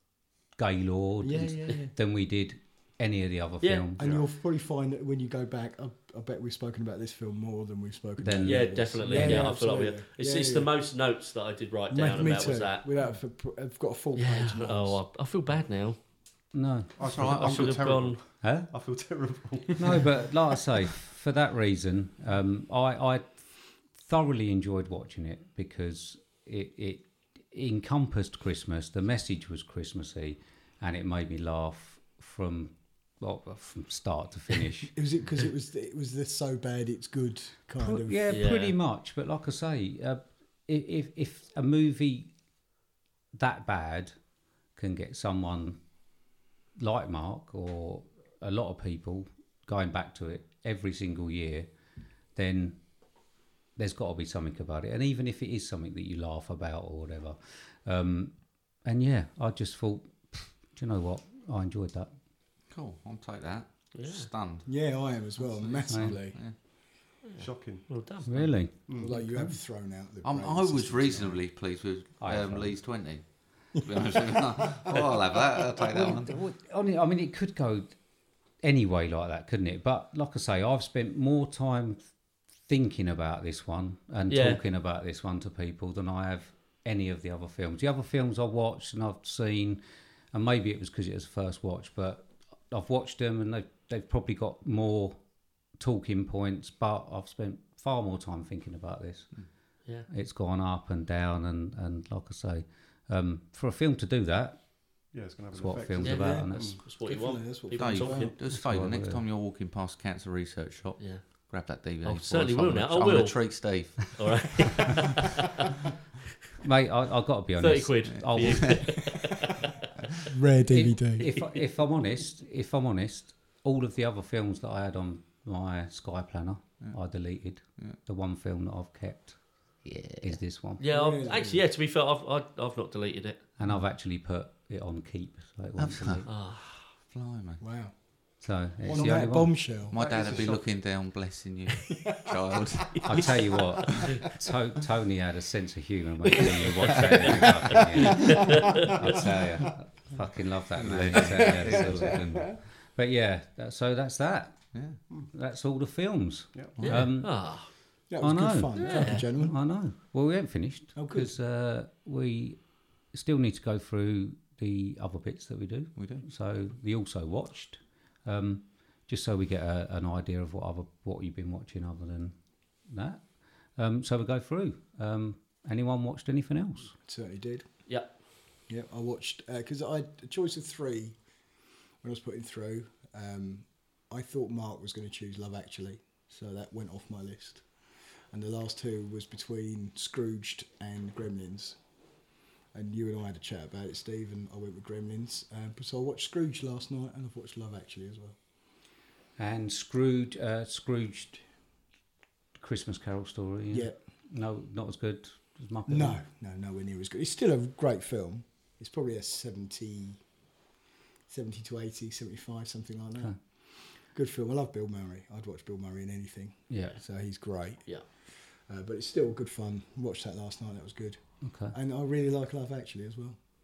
Gaylord Yeah, and- yeah, yeah. than we did any of the other Yeah. films. And you'll probably find that when you go back, I, I bet we've spoken about this film more than we've spoken. Then- about Yeah, others. definitely. Yeah, I feel like we absolutely. It's, Yeah, it's yeah. the most notes that I did write Me- down me about too. was that. Without, for- I've got a full Yeah. page. notes. Oh, I, I feel bad now. No, I, feel, Oh, I, I should feel have terrible. gone. huh? I feel terrible. No, but like I say, for that reason, um, I, I thoroughly enjoyed watching it because it, it encompassed Christmas. The message was Christmassy, and it made me laugh from well, from start to finish. Is it because it was it was the so bad it's good kind Pr- of? yeah, Yeah. pretty much. But like I say, uh, i- if if a movie that bad can get someone like Mark or a lot of people going back to it every single year, then there's got to be something about it. And even if it is something that you laugh about or whatever, um, and yeah, I just thought, "Pff, do you know what? I enjoyed that. Cool. I'll take that. Stunned. Yeah, I am as well, massively. Shocking. Well done. Really? Although you have thrown out the. I'm, brain Um, I was system. reasonably pleased with I have um, fun. Lee's 20. To be honest with you. well, I'll have that. I'll take that one. Well, only- I mean, it could go any way like that, couldn't it? But like I say, I've spent more time thinking about this one and Yeah. talking about this one to people than I have any of the other films. The other films I watched and I've seen, and maybe it was because it was the first watch, but I've watched them and they've, they've probably got more talking points, but I've spent far more time thinking about this Yeah. it's gone up and down and and like I say, um, for a film to do that, Yeah, it's going to that's have an what effect. films Yeah. about, Yeah. and that's That's what you want. Definitely, that's what People Dave, talking. do us a favour. Well, Next yeah. time you're walking past Cancer Research Shop, Yeah. Grab that DVD. I for certainly us. will I'm now. Gonna, I am will. gonna treat Steve. All right. Mate, I, I've got to be 30 honest. quid I for you. Rare If- DVD. If, if I'm honest, if I'm honest, all of the other films that I had on my Sky Planner, I deleted. The one film that I've kept is this one. yeah, I've, actually, yeah. To be fair, I've, I've I've not deleted it. And I've actually put it on keep. So it won't delete. Blimey. Wow. So it's On the only that one. bombshell. My That dad is a would be shock. looking down, blessing you, child. I tell you what, to- Tony had a sense of humour mate, when you watch that. every fucking year. I tell you, I fucking love that man. I tell you, it's so good. but yeah, that, so that's that. Yeah, that's all the films. Yeah. Um, Ah. That was I know. good fun. Thank you, gentlemen. I know. Well, we haven't finished Oh, good. because uh, we still need to go through the other bits that we do. We do. So the also watched, um, just so we get a, an idea of what other what you've been watching other than that. Um, so we go through. Um, anyone watched anything else? Certainly did. Yep. Yep. I watched because I had a choice of three when I was putting through. Um, I thought Mark was going to choose Love Actually, so that went off my list. And the last two was between Scrooged and Gremlins. And you and I had a chat about it, Steve, and I went with Gremlins. Um, so I watched Scrooge last night, and I've watched Love Actually as well. And Scrooge, uh, Scrooged, Christmas Carol story. Yeah. No, not as good as Muppet. No, no, nowhere near as good. It's still a great film. It's probably a 70, 70 to 80, 75, something like that. Okay. Good film. I love Bill Murray. I'd watch Bill Murray in anything. Yeah. So he's great. Yeah. Uh, but it's still good fun. Watched that last night. That was good. Okay. And I really like Love Actually as well.